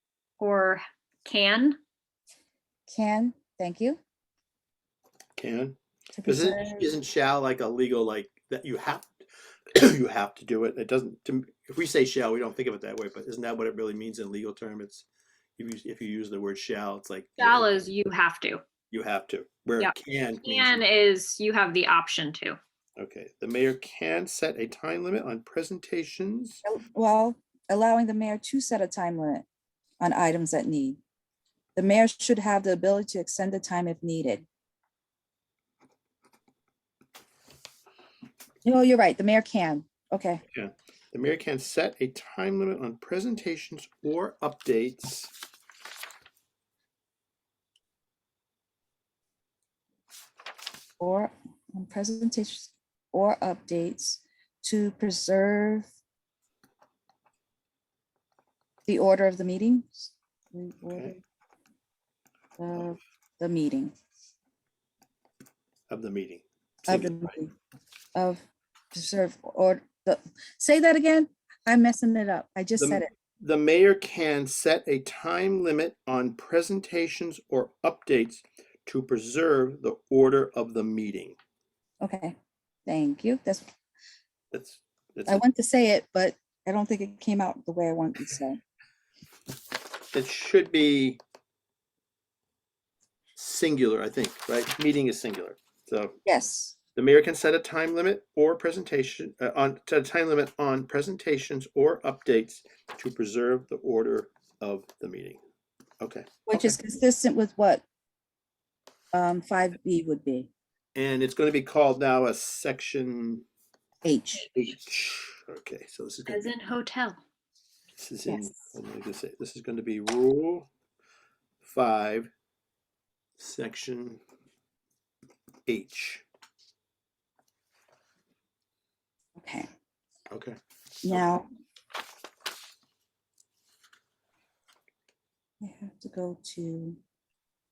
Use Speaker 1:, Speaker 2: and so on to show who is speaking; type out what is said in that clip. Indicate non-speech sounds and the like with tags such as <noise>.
Speaker 1: or can.
Speaker 2: can, thank you.
Speaker 3: Can,
Speaker 2: to preserve-
Speaker 3: isn't, isn't shall like a legal, like, that you have, <coughs> you have to do it, it doesn't, to m- if we say shall, we don't think of it that way, but isn't that what it really means in legal term? It's, if you, if you use the word shall, it's like. you-
Speaker 1: Shall is you have to.
Speaker 3: You have to, where
Speaker 1: Yeah.
Speaker 3: can. means you-
Speaker 1: Can is you have the option to.
Speaker 3: Okay, the mayor can set a time limit on presentations.
Speaker 2: al- Well, allowing the mayor to set a time limit on items that need. The mayor should have the ability to extend the time if needed. No, you're right. The mayor can. Okay,
Speaker 3: The mayor can set a time limit on presentations or updates.
Speaker 2: or on presentations or updates to preserve the order of the meetings. the order of The meeting.
Speaker 3: Of the meeting.
Speaker 2: of
Speaker 3: Seems
Speaker 2: the
Speaker 3: right.
Speaker 2: movie, of preserve or the, say that again. I'm messing it up. I just
Speaker 3: The
Speaker 2: said
Speaker 3: m-
Speaker 2: it.
Speaker 3: The mayor can set a time limit on presentations or updates to preserve the order of the meeting.
Speaker 2: Okay, thank you. That's,
Speaker 3: That's, that's,
Speaker 2: I
Speaker 3: it.
Speaker 2: want to say it, but I don't think it came out the way I wanted to say.
Speaker 3: it should be singular, I think, right? Meeting is singular. So
Speaker 2: Yes,
Speaker 3: the mayor can set a time limit or presentation, uh, on, set a time limit on presentations or updates to preserve the order of the meeting. Okay.
Speaker 2: which is consistent with what um, five B would be,
Speaker 3: And it's going to be called now a section
Speaker 2: H.
Speaker 3: H. Okay, so this is gonna
Speaker 1: As
Speaker 3: be,
Speaker 1: in hotel.
Speaker 3: this is in,
Speaker 2: yes.
Speaker 3: I'm gonna just say, this is gonna be rule five, section H.
Speaker 2: Okay,
Speaker 3: Okay,
Speaker 2: now. I have to go to,